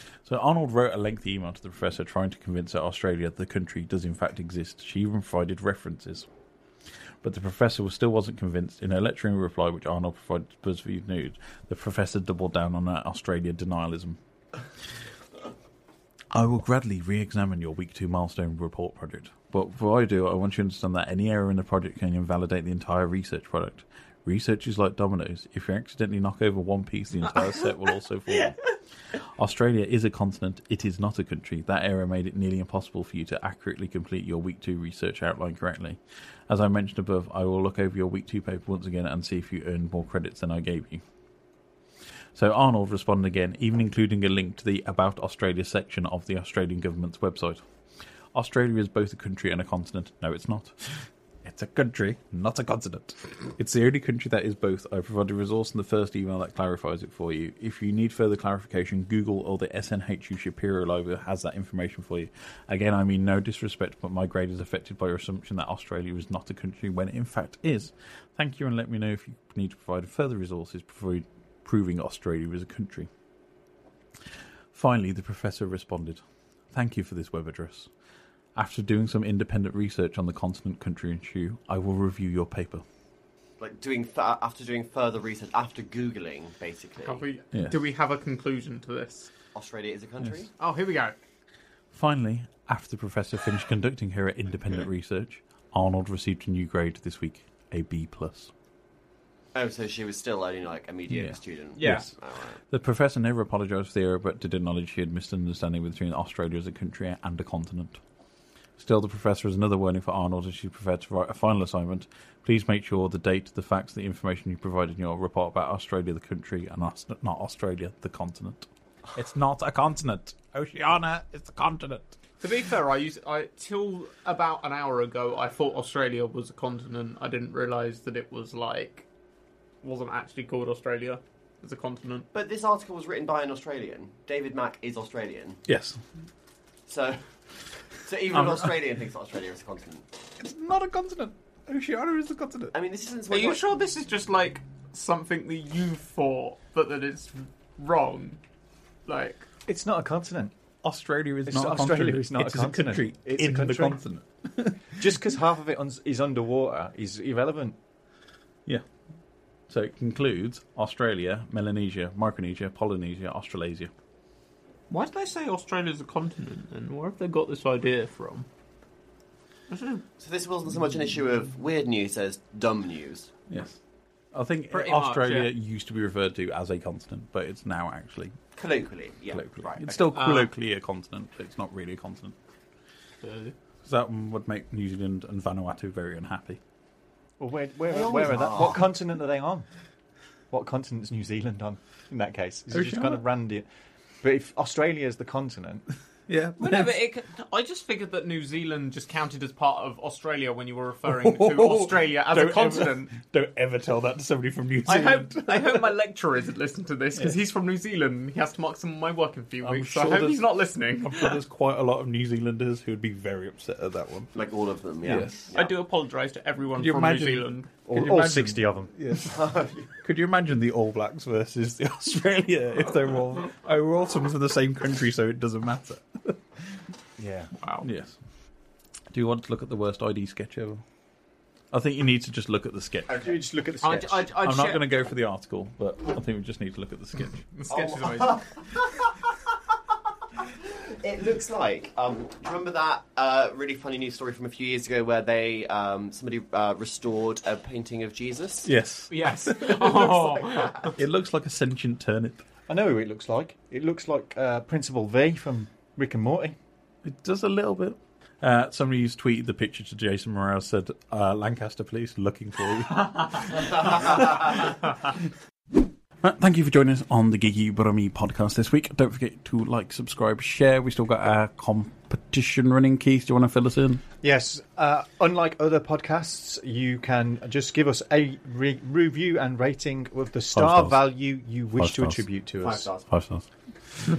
So Arnold wrote a lengthy email to the professor trying to convince her Australia, the country, does in fact exist. She even provided references. But the professor was- still wasn't convinced. In her lecturing reply, which Arnold provided to BuzzFeed News, the professor doubled down on her Australia denialism. I will gradually re examine your week two milestone report project. But before I do, I want you to understand that any error in the project can invalidate the entire research product. Research is like dominoes. If you accidentally knock over one piece, the entire set will also fall. Australia is a continent, it is not a country. That error made it nearly impossible for you to accurately complete your week two research outline correctly. As I mentioned above, I will look over your week two paper once again and see if you earned more credits than I gave you. So Arnold responded again, even including a link to the About Australia section of the Australian government's website. Australia is both a country and a continent. No, it's not. It's a country, not a continent. It's the only country that is both. I provided a resource in the first email that clarifies it for you. If you need further clarification, Google or the SNHU Shapiro logo has that information for you. Again, I mean no disrespect, but my grade is affected by your assumption that Australia is not a country when it in fact is. Thank you and let me know if you need to provide further resources before you proving Australia is a country. Finally, the professor responded, Thank you for this web address. After doing some independent research on the continent, country, and shoe, I will review your paper. Like doing th- after doing further research after googling, basically. Have we, Yes. Do we have a conclusion to this? Australia is a country. Yes. Oh, here we go. Finally, after the professor finished conducting her independent research, Arnold received a new grade this week, a B plus. Oh, so she was still only like a mediocre student. Yes. Oh, right. The professor never apologised for the error, but did acknowledge he had misunderstanding between Australia as a country and a continent. Still, the professor has another warning for Arnold as she prepared to write a final assignment. Please make sure the date, the facts, the information you provide in your report about Australia, the country, and Aus- not Australia, the continent. It's not a continent. Oceania is the continent. To be fair, I used I till about an hour ago I thought Australia was a continent. I didn't realise that it was like wasn't actually called Australia as a continent. But this article was written by an Australian. David Mack is Australian. Yes. So, so even Um, an Australian thinks Australia is a continent. It's not a continent. Oceania is a continent. I mean, this isn't. Are you sure this is just like something that you thought, but that it's wrong? Like It's not a continent. Australia is It's not a Australia continent. is not It a is a continent. country It's in a the country. continent. Just because half of it uns- is underwater is irrelevant. Yeah. So it concludes Australia, Melanesia, Micronesia, Polynesia, Australasia. Why did they say Australia's a continent and where have they got this idea from? So this wasn't so much an issue of weird news as dumb news. Yes. I think Pretty much, Australia yeah. used to be referred to as a continent, but it's now actually Colloquially, yeah. colloquially. Right, it's okay. still Ah. colloquially a continent, but it's not really a continent. So that one would make New Zealand and Vanuatu very unhappy. Well, where, where, They where are always that? are. Ah. What continent are they on? What continent's New Zealand on? In that case, is it just Oceania. kind of random? But if Australia is the continent, yeah, Well, no, but it, c- I just figured that New Zealand just counted as part of Australia when you were referring to Australia Don't as a ever- continent. don't ever tell that to somebody from New I Zealand. hope I hope my lecturer isn't listening to this because he's from New Zealand. and He has to mark some of my work in a few weeks, so I hope there's- he's not listening. I'm sure there's quite a lot of New Zealanders who would be very upset at that one. Like all of them, Yeah. I do apologise to everyone Could you from imagine- New Zealand. could you imagine- Yes. could you imagine the All Blacks versus the Australia if they were all oh, we're all from the same country, so it doesn't matter. yeah. Wow. Yes. Do you want to look at the worst ID sketch ever? I think you need to just look at the sketch. You just look at the i sketch. am not going to go for the article, but I think we just need to look at the sketch. The sketch is It looks like. Um, do you remember that uh, really funny news story from a few years ago where they um, somebody uh, restored a painting of Jesus? Yes. Yes. It looks like a sentient turnip. I know who it looks like. It looks like uh, Principal V from Rick and Morty. It does a little bit. Uh, somebody who's tweeted the picture to Jason Morales said, uh, Lancaster police looking for you. Right, Uh, thank you for joining us on the Giggy Brummy podcast this week. Don't forget to like, subscribe, share. We still got our competition running. Keith, do you want to fill us in? Yes, uh, unlike other podcasts, you can just give us a re- review and rating with the star stars. value you wish Five to stars. attribute to Five us. stars. Five stars.